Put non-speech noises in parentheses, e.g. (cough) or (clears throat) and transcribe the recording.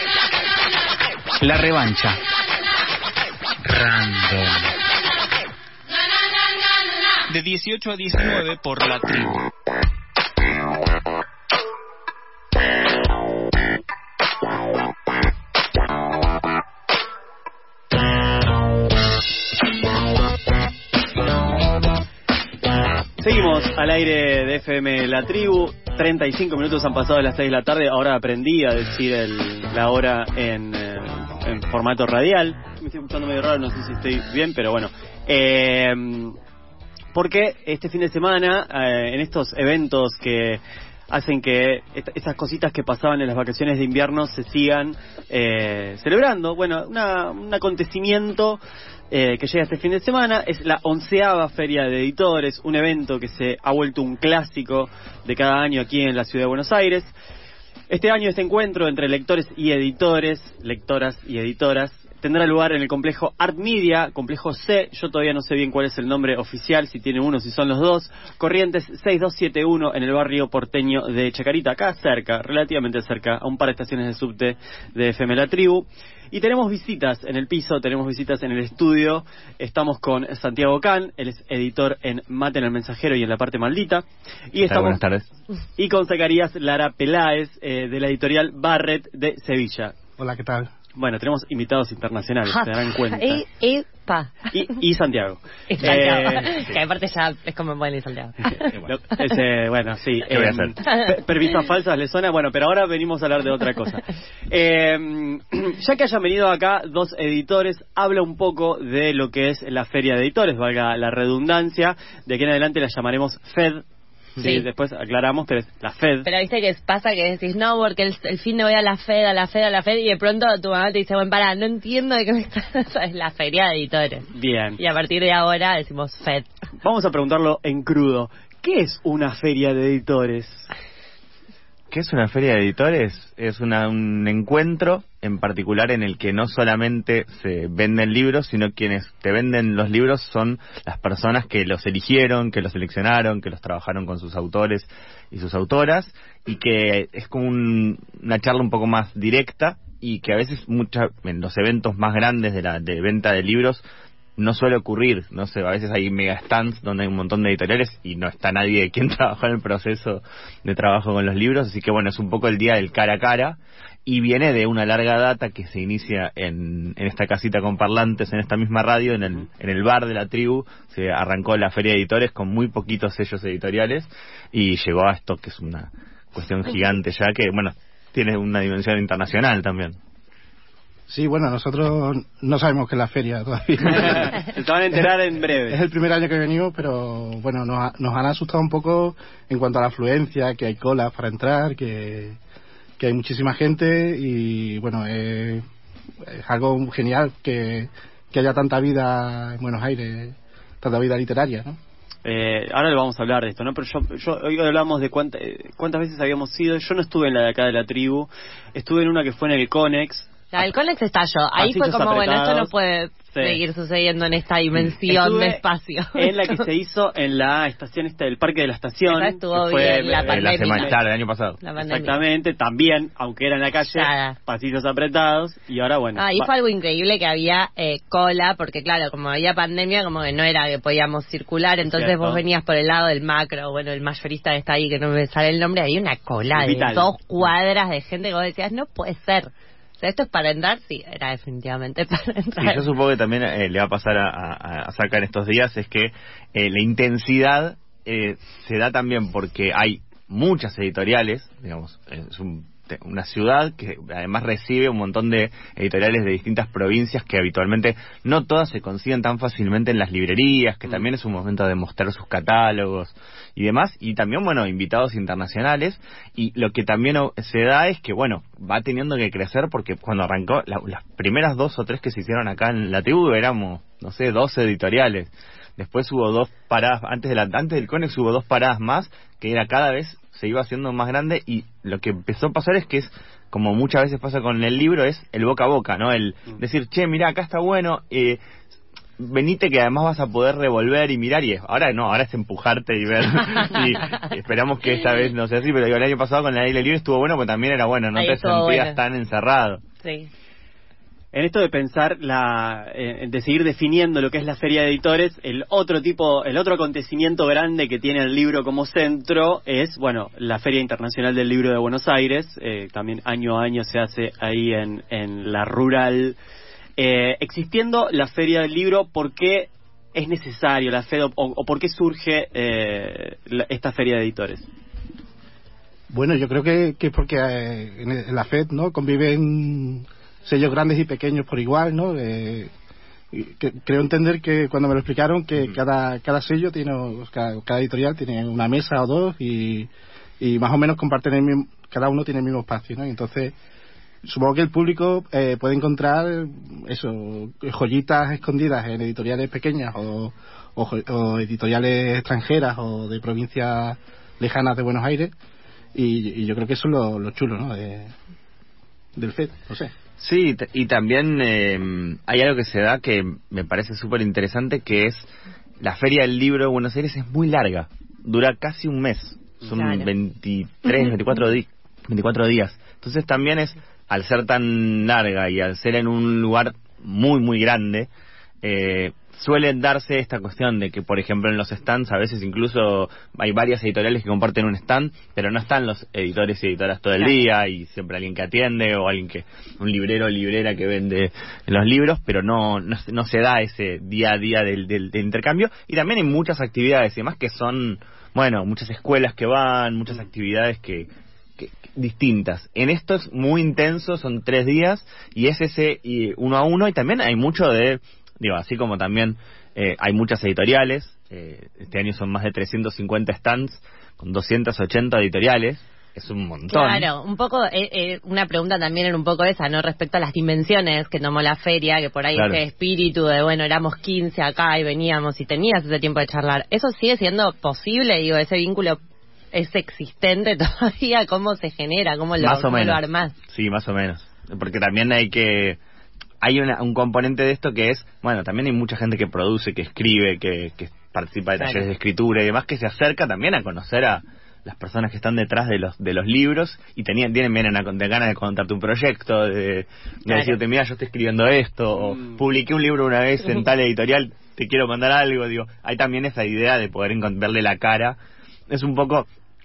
La revancha. Random. De 18 a 19 por la tribu. Al aire de FM La Tribu. 35 minutos han pasado de las 6 de la tarde. Ahora aprendí a decir el- la hora en, eh, formato radial. Me estoy escuchando medio raro, no sé si estoy bien, pero bueno. Eh, porque este fin de semana, eh, en estos eventos que hacen que esas cositas que pasaban en las vacaciones de invierno se sigan eh, celebrando. Bueno, una- un acontecimiento eh, que llega este fin de semana es la onceava Feria de Editores, un evento que se ha vuelto un clásico de cada año aquí en la ciudad de Buenos Aires. Este año este encuentro entre lectores y editores, lectoras y editoras, tendrá lugar en el complejo Art Media, complejo C, yo todavía no sé bien cuál es el nombre oficial, si tiene uno, si son los dos, Corrientes 6271 en el barrio porteño de Chacarita, acá cerca, relativamente cerca, a un par de estaciones de subte de FM La Tribu. Y tenemos visitas en el piso, tenemos visitas en el estudio. Estamos con Santiago Can, él es editor en Mate en el Mensajero y en la parte maldita. Y estamos Buenas tardes. y con Zacarías Lara Peláez eh, de la editorial Barrett de Sevilla. Hola, ¿qué tal? Bueno, tenemos invitados internacionales, se darán cuenta. Y, y, pa. Y, y Santiago. (laughs) Y Santiago. Eh, (laughs) que aparte ya es como bueno y (laughs) Santiago. Lo- ese, bueno, sí. ¿Qué voy a eh, hacer? pe- Permisas falsas le suena. Bueno, pero ahora venimos a hablar de otra cosa. Eh, (clears throat) ya que hayan venido acá dos editores, habla un poco de lo que es la feria de editores, valga la redundancia. De aquí en adelante la llamaremos FED. Sí, Sí. después aclaramos, pero es la FED. Pero viste que pasa que decís, no, porque el, el fin de voy a la Fed, a la Fed, a la Fed, y de pronto tu mamá te dice, bueno, pará, no entiendo de qué me (laughs) estás... es la feria de editores. Bien. Y a partir de ahora decimos Fed. Vamos a preguntarlo en crudo. ¿Qué es una feria de editores? ¿Qué es una feria de editores? Es una- un encuentro en particular en el que no solamente se venden libros, sino quienes te venden los libros son las personas que los eligieron, que los seleccionaron, que los trabajaron con sus autores y sus autoras, y que es como un- una charla un poco más directa y que a veces mucha, en los eventos más grandes de la de venta de libros no suele ocurrir, no sé, a veces hay mega stands donde hay un montón de editoriales y no está nadie de quien (laughs) trabajó en el proceso de trabajo con los libros, así que bueno, es un poco el día del cara a cara y viene de una larga data que se inicia en, en esta casita con parlantes, en esta misma radio, en el, en el bar de la tribu, se arrancó la feria de editores con muy poquitos sellos editoriales y llegó a esto que es una cuestión gigante ya que, bueno, tiene una dimensión internacional también. Sí, bueno, nosotros no sabemos qué es la feria todavía. (laughs) Se van a enterar en es breve. el primer año que venimos, pero bueno, nos, ha- nos han asustado un poco en cuanto a la afluencia, que hay colas para entrar, que, que hay muchísima gente y bueno, eh, es algo genial que, que haya tanta vida en Buenos Aires, tanta vida literaria, ¿no? Eh, ahora le vamos a hablar de esto, ¿no? Pero yo, yo hoy hablamos de cuánta- eh, cuántas veces habíamos ido. Yo no estuve en la de acá de la tribu. Estuve en una que fue en el Conex. Ya, el Conex estalló. Ahí fue como, bueno, esto no puede Sí. seguir sucediendo en esta dimensión Estuve de espacio. En la que se hizo en la estación esta del Parque de la Estación. Esa estuvo fue, bien, la pandemia. la semana, claro, el año pasado. La. Exactamente, también, aunque era en la calle, Nada. pasillos apretados. Y ahora, bueno. Ah, va- fue algo increíble que había eh, cola, porque claro, como había pandemia, como que no era que podíamos circular, entonces Cierto. vos venías por el lado del macro, bueno, el mayorista que está ahí, que no me sale el nombre, había una cola de dos cuadras de gente que vos decías, no puede ser. Esto es para entrar, sí, era definitivamente (laughs) para Y entrar. yo supongo que también eh, le va a pasar a, a, en estos días es que eh, la intensidad eh, se da también porque hay muchas editoriales, digamos, es un- una ciudad que además recibe un montón de editoriales de distintas provincias que habitualmente no todas se consiguen tan fácilmente en las librerías, que Mm. también es un momento de mostrar sus catálogos y demás, y también, bueno, invitados internacionales, y lo que también se da es que, bueno, va teniendo que crecer porque cuando arrancó, la- las primeras dos o tres que se hicieron acá en la tribu éramos, no sé, dos editoriales. Después hubo dos paradas, antes, de la, antes del Conex hubo dos paradas más, que era cada vez se iba haciendo más grande y lo que empezó a pasar es que es como muchas veces pasa con el libro es el boca a boca, ¿no? El decir, che, mira, acá está bueno, eh, venite que además vas a poder revolver y mirar y es- ahora no, ahora es empujarte y ver (laughs) y esperamos que esta vez no sea así, pero digo, el año pasado con el aire libre estuvo bueno, porque también era bueno, no Ahí te sentías bueno. tan encerrado. Sí. En esto de pensar, la, eh, de seguir definiendo lo que es la feria de editores, el otro tipo, el otro acontecimiento grande que tiene el libro como centro es, bueno, la Feria Internacional del Libro de Buenos Aires, eh, también año a año se hace ahí en, en la rural. Eh, existiendo la Feria del Libro, ¿por qué es necesario la FED o, por qué surge eh, esta Feria de Editores? Bueno, yo creo que, que es porque en la FED no conviven sellos grandes y pequeños por igual, ¿no? Eh, que- creo entender que cuando me lo explicaron que cada cada sello tiene cada, cada editorial tiene una mesa o dos y, y más o menos comparten el mismo, cada uno tiene el mismo espacio, ¿no? Y entonces supongo que el público eh, puede encontrar eso joyitas escondidas en editoriales pequeñas o, o o editoriales extranjeras o de provincias lejanas de Buenos Aires y, y yo creo que eso es lo, lo chulo ¿no? de, del FED no sé Sí, y también eh, hay algo que se da que me parece súper interesante, que es la Feria del Libro de Buenos Aires es muy larga, dura casi un mes, son Claro. 23, 24, di- 24 días. Entonces también es, al ser tan larga y al ser en un lugar muy, muy grande, eh, suele darse esta cuestión de que, por ejemplo, en los stands a veces incluso hay varias editoriales que comparten un stand, pero no están los editores y editoras todo el día y siempre alguien que atiende o alguien que, un librero o librera que vende los libros, pero no, no, se- no se da ese día a día del, del, del intercambio. Y también hay muchas actividades y demás que son, bueno, muchas escuelas que van, muchas actividades que- que- distintas. En esto es muy intenso, son tres días y es ese y uno a uno y también hay mucho de, digo, así como también eh, hay muchas editoriales, eh, este año son más de 350 stands con 280 editoriales, es un montón. Claro, un poco, eh, eh, una pregunta también era un poco esa, ¿no? Respecto a las dimensiones que tomó la feria, que por ahí Claro. ese espíritu de, bueno, éramos 15 acá y veníamos y tenías ese tiempo de charlar. ¿Eso sigue siendo posible? Digo, ese vínculo es existente (laughs) todavía, ¿cómo se genera? ¿Cómo lo, más o cómo lo menos. armás? Sí, más o menos. Porque también hay que... Hay una- un componente de esto que es, bueno, también hay mucha gente que produce, que escribe, que, que participa de Claro. talleres de escritura y demás, que se acerca también a conocer a las personas que están detrás de los de los libros y tenían tienen vienen a, de ganas de contarte un proyecto, de, de Claro. decirte, mira, yo estoy escribiendo esto, o Mm. publiqué un libro una vez en tal (laughs) editorial, te quiero mandar algo, digo, hay también esa idea de poder verle la cara. Es un poco